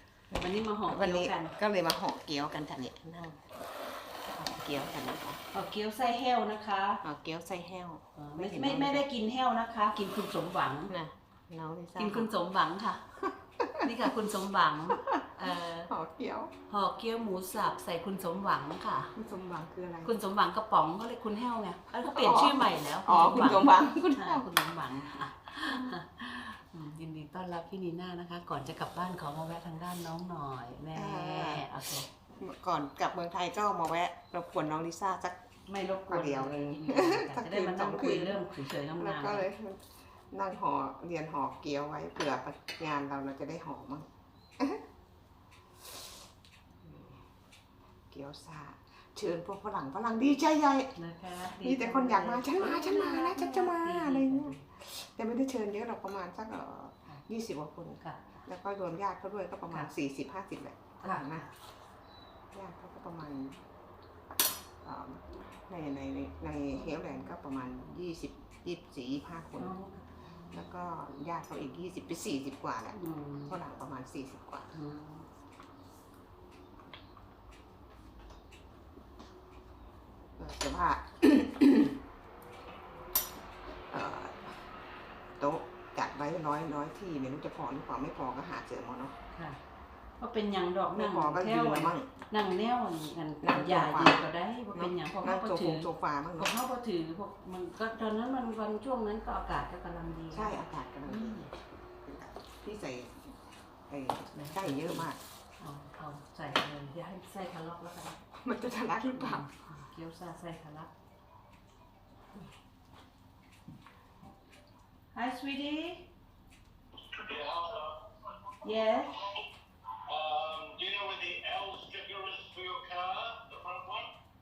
วันนี้มาห่อวันเกี๊ยวนี้กันก็เลยมาห่อเกี๊ยวกันค่ะเนี่ยนั่งห่อเกี๊ยวกันนะคะห่อเกี๊ยวไส้แห้วนะคะห่อเกี๊ยวไส้แห้วเอ่อไม่เห็นไม่น้องไม่ได้กินแห้วนะคะ กินคุณสมหวัง นะน้องลิซ่ากินคุณสมหวังค่ะ นี่ค่ะ คุณสมหวังเอ่อห่อเกี๊ยวห่อเกี๊ยวหมูสับใส่คุณสมหวังค่ะ คุณสมหวังคืออะไร คุณสมหวังกระป๋องเขาเรียกคุณแห้วไงเอ้ยเขาเปลี่ยนชื่อใหม่แล้วอ๋อคุณสมหวังคุณใช่คุณสมหวังค่ะอืมยินดีต้อนรับพี่นีน่านะคะ ก่อนจะกลับบ้านขอมาแวะทางด้านน้องหน่อยแม่โอเคก่อนกลับเมืองไทยก็มาแวะรบกวนน้องลิซ่าสักไม่รบกวนเดี๋ยวนึงจะได้มานั่งคุยเรื่องเฉยๆแล้วงามก็เลย นั่งห่อเรียนห่อเกี๊ยวไว้เผื่องานเราเราจะได้ห่อมั่งเกี๊ยวซาเชิญพวกฝรั่งฝรั่งดีใจใหญ่ๆนะคะมีแต่คนอยากมาฉันมาฉันมานะฉันจะมาอะไรเงี้ยแต่ไม่ได้เชิญเยอะหรอกประมาณสักเออยี่สิบกว่าคนค่ะแล้วก็รวมญาติเขาด้วยก็ประมาณค่ะสี่สิบห้าสิบแหละค่ะนะญาติเขาก็ประมาณเอ่อในในในในเฮลแลนด์ก็ประมาณยี่สิบยี่สิบสี่ยี่ห้าคน แล้วก็ญาติเขาอีกยี่สิบไปสี่สิบกว่าแหละอืมฝรั่งประมาณสี่สิบกว่า อืมเออแต่ว่า เอ่อโต๊ะจัดไว้น้อยน้อยที่ไม่รู้จะพอหรือเปล่าไม่พอก็หาเจอหมดเนาะค่ะ ก็เป็นอย่างดอกไม่นั่งพอก็แถยืวนมั่งนั่งแนวอันกันนั่งยาโซฟาดีก็ได้บ่เป็นอย่างพวกนั่เขางก็โซฟถืงอโซฟาบ้างพวกเนาะเขาก็ถือพวกมันก็ตอนนั้นมันวันช่วงนั้นก็อากาศก็กำลังดีใช่อากาศกำลังอืดีมพี่ใส่ไอ้ไส้เยอะมาก เอาเอาใส่เลยอย่าให้ไส้ทะลักแล้วกันมันจะทะลักหรือเปล่าอืมเกี๊ยวซ่าไส้ทะลัก Hi sweetie Yeah, hello. Yes